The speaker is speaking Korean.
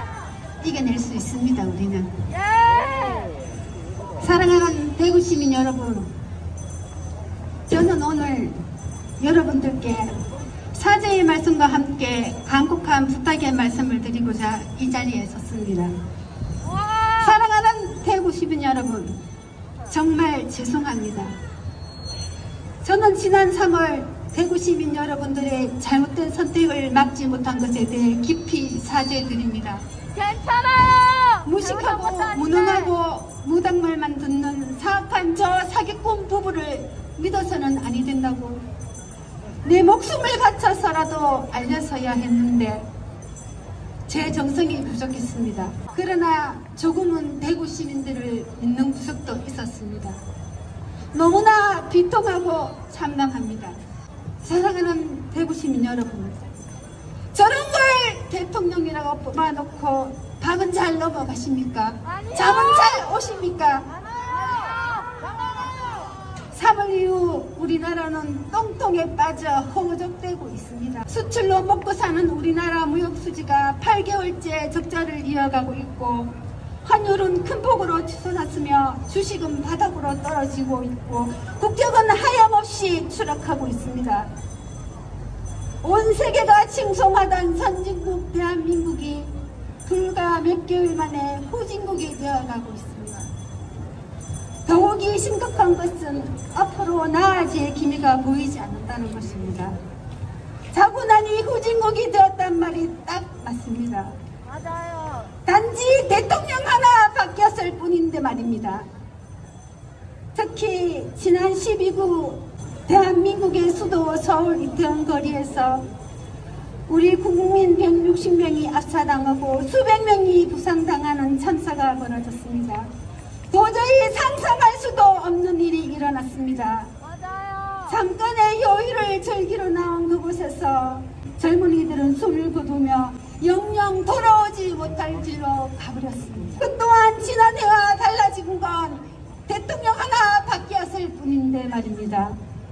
이겨낼 수 있습니다, 우리는. 예! 사랑하는 대구 시민 여러분, 저는 오늘 여러분들께 사죄의 말씀과 함께 간곡한 부탁의 말씀을 드리고자 이 자리에 섰습니다. 와! 사랑하는 대구 시민 여러분, 정말 죄송합니다. 저는 지난 3월 대구 시민 여러분들의 잘못된 선택을 막지 못한 것에 대해 깊이 사죄드립니다. 괜찮아요! 무식하고. 무능하고 무당말만 듣는 사악한 저 사기꾼 부부를 믿어서는 아니 된다고 내 목숨을 바쳐서라도 알려서야 했는데 제 정성이 부족했습니다. 그러나 조금은 대구 시민들을 믿는 구석도 있었습니다. 너무나 비통하고 참담합니다. 사랑하는 대구 시민 여러분, 저런 걸 대통령이라고 뽑아놓고 밥은 잘 넘어가십니까? 아니요. 잠은 잘 오십니까? 나가요! 3월 이후 우리나라는 똥통에 빠져 허우적대고 있습니다. 수출로 먹고 사는 우리나라 무역 수지가 8개월째 적자를 이어가고 있고 환율은 큰 폭으로 주식은 바닥으로 떨어지고 있고 국격은 하염없이 추락하고 있습니다. 온 세계가 칭송하던 선진국 대한민국이 불과 몇 개월 만에 후진국이 되어가고 있습니다. 더욱이 심각한 것은 앞으로 나아질 기미가 보이지 않는다는 것입니다. 자고 나니 후진국이 되었단 말이 딱 맞습니다. 맞아요. 단지 대통령 하나 바뀌었을 뿐인데 말입니다. 특히 지난 12구 대한민국의 수도 서울 이태원 거리에서 우리 국민 160명이 압사당하고 수백 명이 부상당하는 참사가 벌어졌습니다. 도저히 상상할 수도 없는 일이 일어났습니다. 잠깐의 여유를 즐기러 나온 그곳에서 젊은이들은 숨을 거두며 영영 돌아오지 못할 길로 가버렸습니다. 그 또한 지난 해와 달라진 건 대통령 하나 바뀌었을 뿐인데 말입니다.